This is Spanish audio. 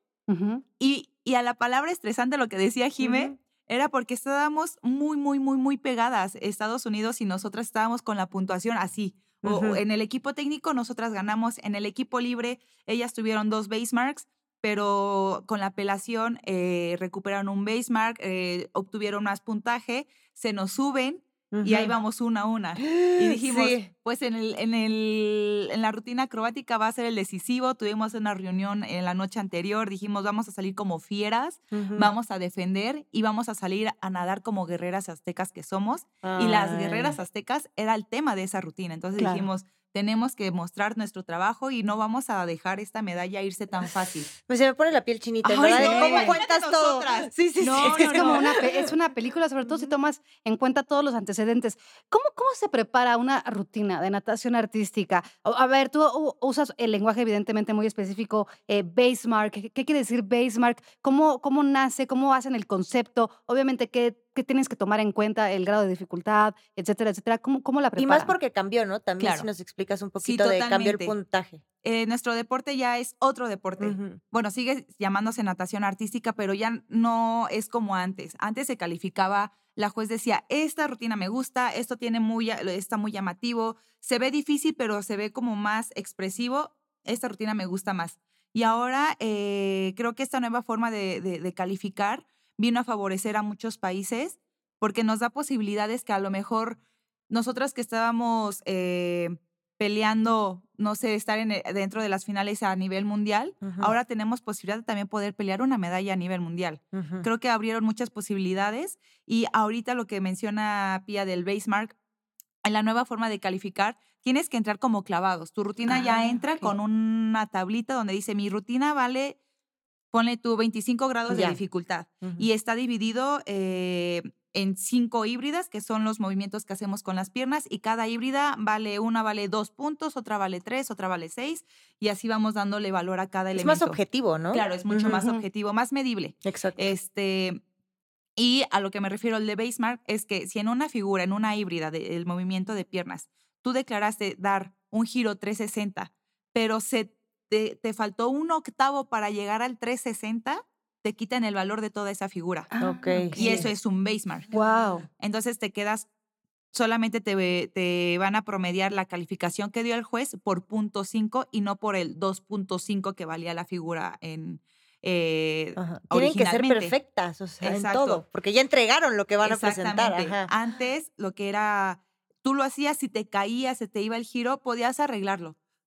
y, y, a la palabra estresante, lo que decía Jime, era porque estábamos muy, muy, muy, muy pegadas, Estados Unidos y nosotras estábamos con la puntuación así en el equipo técnico nosotras ganamos, en el equipo libre ellas tuvieron dos base marks, pero con la apelación eh, recuperaron un base mark, eh, obtuvieron más puntaje, se nos suben y ahí vamos una a una. Y dijimos, pues en, el, en, el, en la rutina acrobática va a ser el decisivo. Tuvimos una reunión en la noche anterior, dijimos, vamos a salir como fieras, vamos a defender y vamos a salir a nadar como guerreras aztecas que somos. Y las guerreras aztecas era el tema de esa rutina. Entonces dijimos, tenemos que mostrar nuestro trabajo y no vamos a dejar esta medalla irse tan fácil. Pues se me pone la piel chinita, ¿verdad? ¿Cómo cuentas todo? Sí, sí, sí. es que es como una, es una película, sobre todo si tomas en cuenta todos los antecedentes. ¿Cómo, cómo se prepara una rutina de natación artística? A ver, tú usas el lenguaje evidentemente muy específico, eh, basemark. ¿Qué quiere decir basemark? ¿Cómo, ¿Cómo nace? ¿Cómo hacen el concepto? Obviamente, ¿qué qué tienes que tomar en cuenta, el grado de dificultad, etcétera, etcétera. ¿Cómo, cómo la preparan? Y más porque cambió, ¿no? También si nos explicas un poquito de cambió el puntaje. Eh, nuestro deporte ya es otro deporte. Bueno, sigue llamándose natación artística, pero ya no es como antes. Antes se calificaba la juez decía, esta rutina me gusta, esto tiene muy, está muy llamativo, se ve difícil, pero se ve como más expresivo, esta rutina me gusta más. Y ahora eh, creo que esta nueva forma de, calificar vino a favorecer a muchos países porque nos da posibilidades que a lo mejor nosotras que estábamos eh, peleando, no sé, estar en, dentro de las finales a nivel mundial, ahora tenemos posibilidad de también poder pelear una medalla a nivel mundial. Creo que abrieron muchas posibilidades y ahorita lo que menciona Pia del basemark, en la nueva forma de calificar, tienes que entrar como clavados. Tu rutina ya ah, entra con una tablita donde dice mi rutina vale, ponle tú 25 grados de dificultad y está dividido eh, en cinco híbridas, que son los movimientos que hacemos con las piernas, y cada híbrida vale, una vale dos puntos, otra vale tres, otra vale seis, y así vamos dándole valor a cada elemento. Es más objetivo, ¿no? Claro, es mucho más objetivo, más medible. Exacto. Este, y a lo que me refiero el de basemark es que si en una figura, en una híbrida del movimiento de piernas, tú declaraste dar un giro 360, pero se te, te faltó un octavo para llegar al 360, te quitan el valor de toda esa figura. Ah, okay. Y eso es un basemark. Wow. Entonces te quedas, solamente te, te van a promediar la calificación que dio el juez por punto 5 y no por el 2.5 que valía la figura en, eh, Tienen que ser perfectas, o sea, en todo, porque ya entregaron lo que van a presentar. Antes, lo que era, tú lo hacías, si te caías, se te iba el giro, podías arreglarlo.